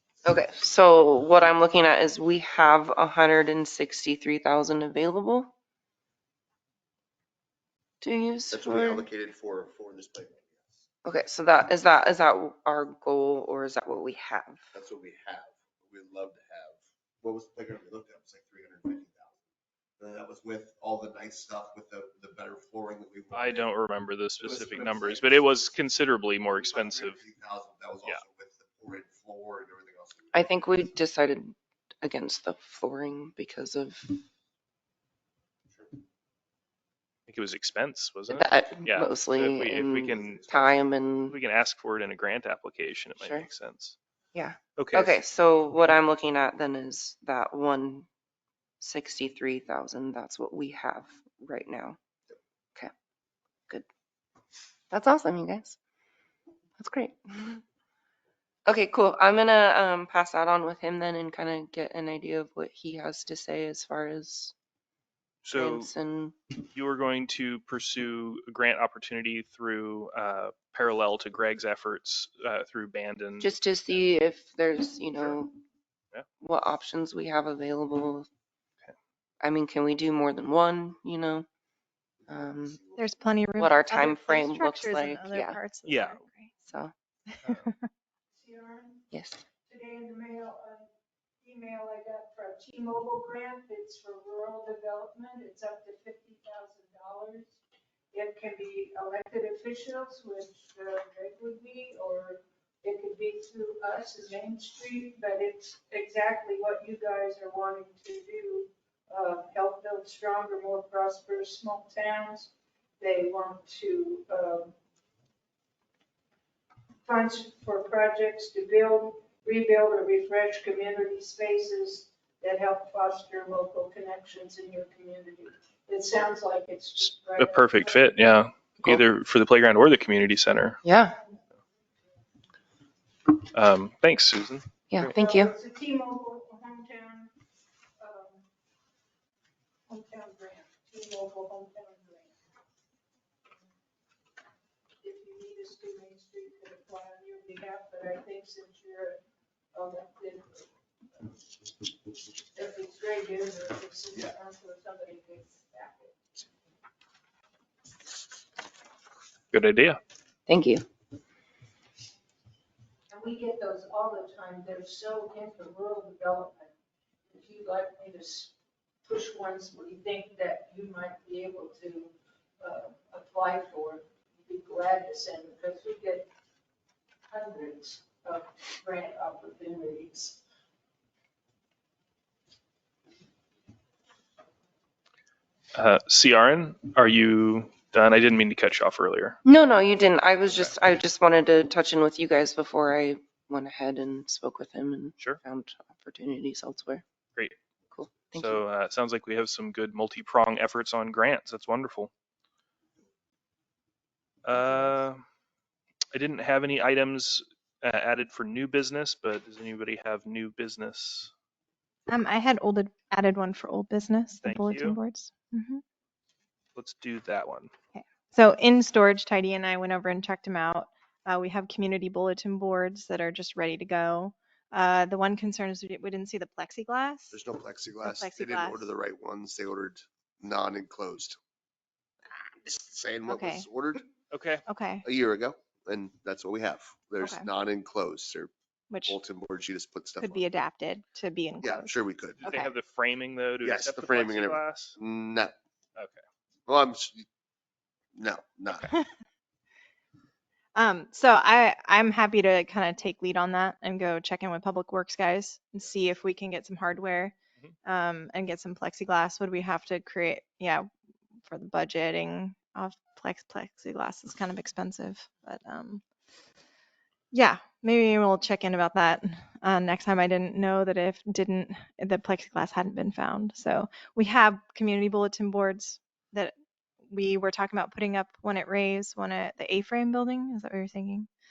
Okay, so what I'm looking at is we have hundred and sixty-three thousand available to use. That's what we for- allocated for, for this playground. yes. Okay, so that, is that, is that our goal or is that what we have? That's what we have. We'd love to have. What was the playground we looked at? It was like three hundred and fifty thousand. And that was with all the nice stuff with the, the better flooring that we. I wanted. don't remember the was specific like- numbers, but it was considerably more It was like expensive. 350,000. That was also Yeah. with the poured floor and everything else. I think we decided against the flooring because of I think it was expense, wasn't it? that Mm-hmm. Yeah, so If mostly we, if we and can, time if and, we can ask for it in a grant application, it Sure. might make sense. Yeah. Okay. okay, so what I'm looking at then is that one sixty-three thousand, that's what we have right now. Okay, good. That's awesome, you guys. That's great. Okay, cool. I'm gonna, um, pass that on with him then and kind of get an idea of what he has to say as far as So grants and, you are going to pursue a grant opportunity through, uh, parallel to Greg's efforts, uh, through Bandon. just to see if there's, you know, Yeah. what options we have available. Okay. I mean, can we do more than one, you know? Um, There's plenty of room. What our for other- time frame there's looks structures in like, other yeah. parts of the Yeah. park, right? so, Sharon, yes. today in the mail, uh, email I got for a T-Mobile grant, it's for rural development, it's up to fifty thousand dollars. It can be elected officials, which uh, Greg would be, or it could be through us as Main Street, but it's exactly what you guys are wanting to do. uh, Help build stronger, more prosperous small towns. They want to um, funds for projects to build, rebuild, or refresh community spaces that help foster local connections in your community. It sounds like it's. just right A up- perfect fit, yeah, Cool. either for the playground or the community center. Yeah, Um, thanks, Susan. yeah, Great. thank Uh, So you. It's a T-Mobile hometown, um, hometown grant, T-Mobile hometown grant. If you need us to, Main Street could apply on your behalf, but I think since you're elected, if it's Greg Denver, if it's city Yeah. council, or somebody could back it. Good idea. Thank you. And we get those all the time. They're so into rural development. If you'd like me to s- push ones we think that you might be able to uh, apply for, be glad to send, because we get hundreds of grant opportunities. Uh, CRN, are you done? I didn't mean to cut you off earlier. No, no, you didn't. I was just, I just wanted to touch in with you guys before I went ahead and spoke with him and Sure. found opportunities elsewhere. Great. Cool, thank you. So uh, it sounds like we have some good multi-prong efforts on grants. That's wonderful. Uh, I didn't have any items uh, added for new business, but does anybody have new business? Um, I had old, added one for old business, the Thank bulletin you. boards. Mhm. Let's do that one. So in storage, Tidy and I went over and checked them out. Uh, we have community bulletin boards that are just ready to go. Uh, the one concern is we di- we didn't see the plexiglass. There's no plexiglass. They plexiglass. didn't order the right ones. They ordered non-enclosed. Just Saying what Okay. was ordered Okay. Okay, a year ago, and that's what we have. There's Okay. non-enclosed. They're which bulletin boards. You just put stuff could on. be adapted to be Yeah, I'm enclosed. sure we could. Do they Okay. have the framing though to Yes, accept the the framing and everything. plexiglass? No. Okay. Okay. Well, I'm, s- no, not. Um, so I, I'm happy to kind of take lead on that and go check in with Public Works guys and see if we can get some hardware, um, and get some plexiglass. Would we have to create, yeah, for the budgeting of plex, plexiglass is kind of expensive, but, um, yeah, maybe we'll check in about that. Uh, next time I didn't know that if didn't, the plexiglass hadn't been found. So we have community bulletin boards that we were talking about putting up one at Ray's, one at the A-frame building. Is that what you're thinking?